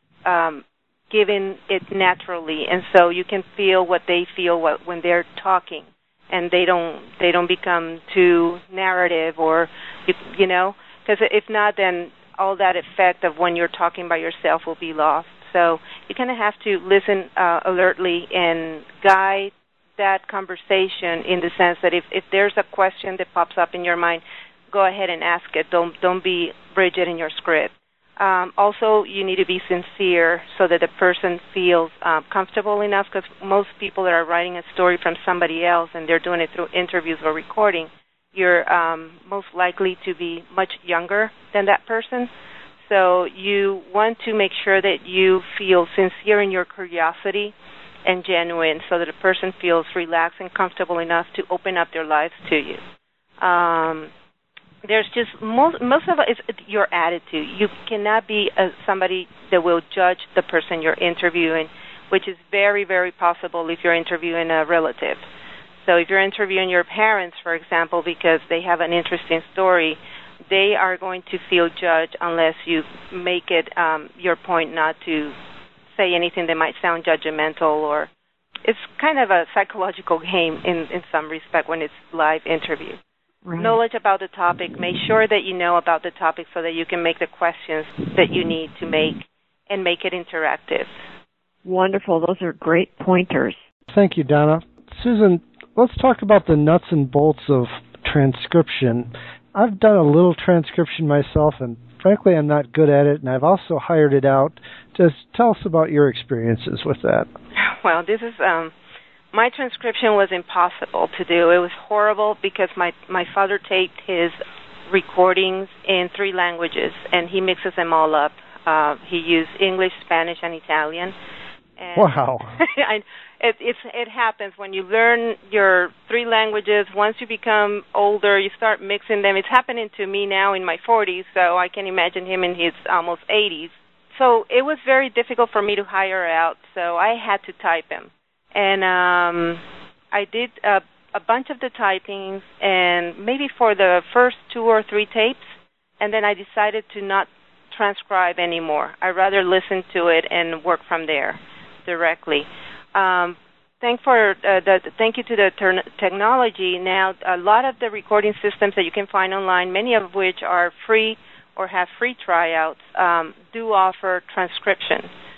um, giving it naturally. And so you can feel what they feel what, when they're talking. And they don't they don't become too narrative or you, you know? Because if not then all that effect of when you're talking by yourself will be lost. So you kind of have to listen uh, alertly and guide that conversation in the sense that if, if there's a question that pops up in your mind, go ahead and ask it. Don't don't be rigid in your script. Um, also, you need to be sincere so that the person feels uh, comfortable enough. Because most people that are writing a story from somebody else and they're doing it through interviews or recording, you're um, most likely to be much younger than that person. So you want to make sure that you feel sincere in your curiosity and genuine so that a person feels relaxed and comfortable enough to open up their lives to you. Um, there's just most most of it is your attitude. You cannot be a, somebody that will judge the person you're interviewing, which is very very possible if you're interviewing a relative. So if you're interviewing your parents, for example, because they have an interesting story, they are going to feel judged unless you make it um, your point not to say anything that might sound judgmental or it's kind of a psychological game in in some respect when it's live interview. Right. Knowledge about the topic. Make sure that you know about the topic so that you can make the questions that you need to make and make it interactive. Wonderful. Those are great pointers. Thank you, Donna. Susan, let's talk about the nuts and bolts of transcription. I've done a little transcription myself, and frankly, I'm not good at it, and I've also hired it out. Just tell us about your experiences with that. Well, this is um, my transcription was impossible to do. It was horrible because my my father taped his recordings in three languages, and he mixes them all up. Uh, he used English, Spanish, and Italian. And wow. I, it it's it happens when you learn your three languages. Once you become older you start mixing them. It's happening to me now in my 40s so i can imagine him in his almost 80s so it was very difficult for me to hire out so i had to type him. And um i did a a bunch of the typings and maybe for the first two or three tapes and then i decided to not transcribe anymore. I rather listen to it and work from there directly um, thank for uh, the thank you to the ter- technology. Now, a lot of the recording systems that you can find online, many of which are free or have free tryouts, um, do offer transcription.